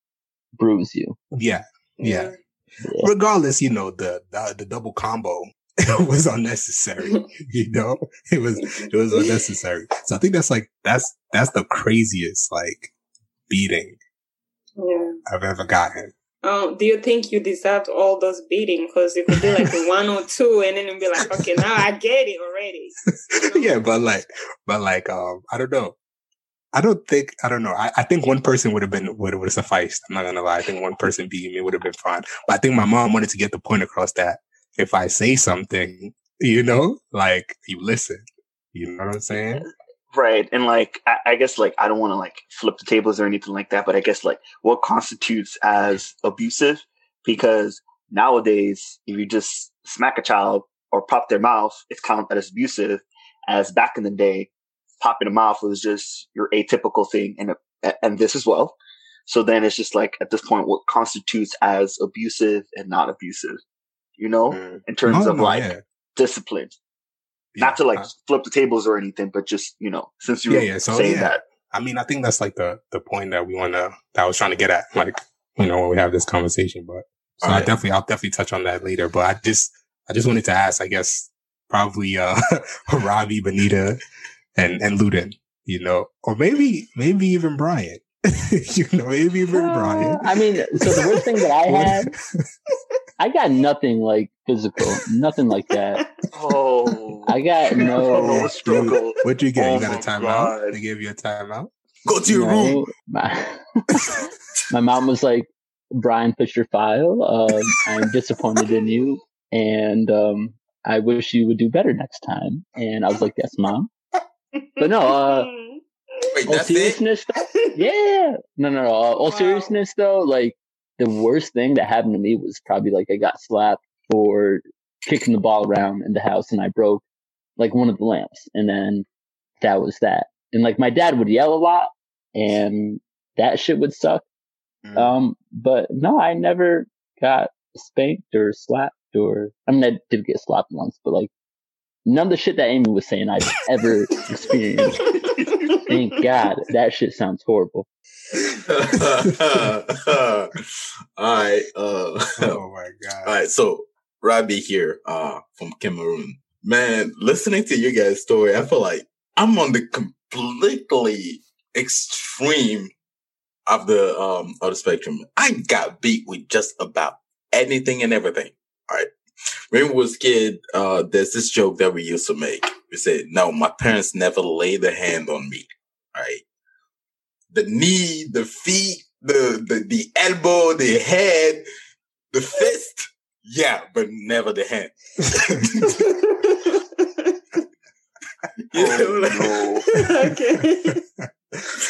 bruise you. yeah, yeah. Yeah. Regardless, you know the the, the double combo was unnecessary. you know, it was it was unnecessary. So I think that's like that's that's the craziest like beating Yeah. I've ever gotten. Um, do you think you deserved all those beating? Because it could be like one or two, and then it'd be like, okay, now I get it already. You know? yeah, but like, but like, um, I don't know. I don't think I don't know. I, I think one person would have been would would have sufficed. I'm not gonna lie. I think one person beating me would have been fine. But I think my mom wanted to get the point across that if I say something, you know, like you listen. You know what I'm saying? Right. And like, I, I guess like, I don't want to like flip the tables or anything like that, but I guess like what constitutes as abusive? Because nowadays, if you just smack a child or pop their mouth, it's counted as abusive. As back in the day, popping a mouth was just your atypical thing and, and this as well. So then it's just like at this point, what constitutes as abusive and not abusive, you know, Mm. in terms No, of no, like yeah. discipline Yeah, not to like I- flip the tables or anything, but just you know, since you Yeah, were yeah, so, saying yeah. that, I mean, I think that's like the the point that we want to that I was trying to get at, like you know, when we have this conversation. But so I definitely, I'll definitely touch on that later. But I just, I just wanted to ask, I guess, probably uh Robbie, Benita, and and Luden, you know, or maybe maybe even Brian, you know, maybe even Brian. Uh, I mean, so the worst thing that I had, I got nothing like physical, nothing like that. oh, I got oh, no. struggle. What'd you get? Oh you got a timeout? God. They gave you a timeout. Go to your no, room. My, my mom was like, Brian, push your file. Um, I'm disappointed in you, and um, I wish you would do better next time. And I was like, yes, mom. But no, uh, Wait, all that's it? seriousness, though, yeah, no, no, no. uh, All Wow. seriousness, though, like the worst thing that happened to me was probably like I got slapped for kicking the ball around in the house, and I broke like one of the lamps, and then that was that. And like my dad would yell a lot, and that shit would suck. Mm. Um, but no, I never got spanked or slapped, or I mean, I did get slapped once, but like none of the shit that Amy was saying I've ever experienced. Thank God. That shit sounds horrible. all right. Uh, Oh my god! all right. So Robbie here, uh, from Cameroon. Man, listening to you guys' story, I feel like I'm on the completely extreme of the um of the spectrum. I got beat with just about anything and everything. All right. When we was kid, uh, there's this joke that we used to make. We said, "No, my parents never laid a hand on me." Right? The knee, the feet, the the the elbow, the head, the fist. Yeah, but never the hand. You know, like- Oh, okay.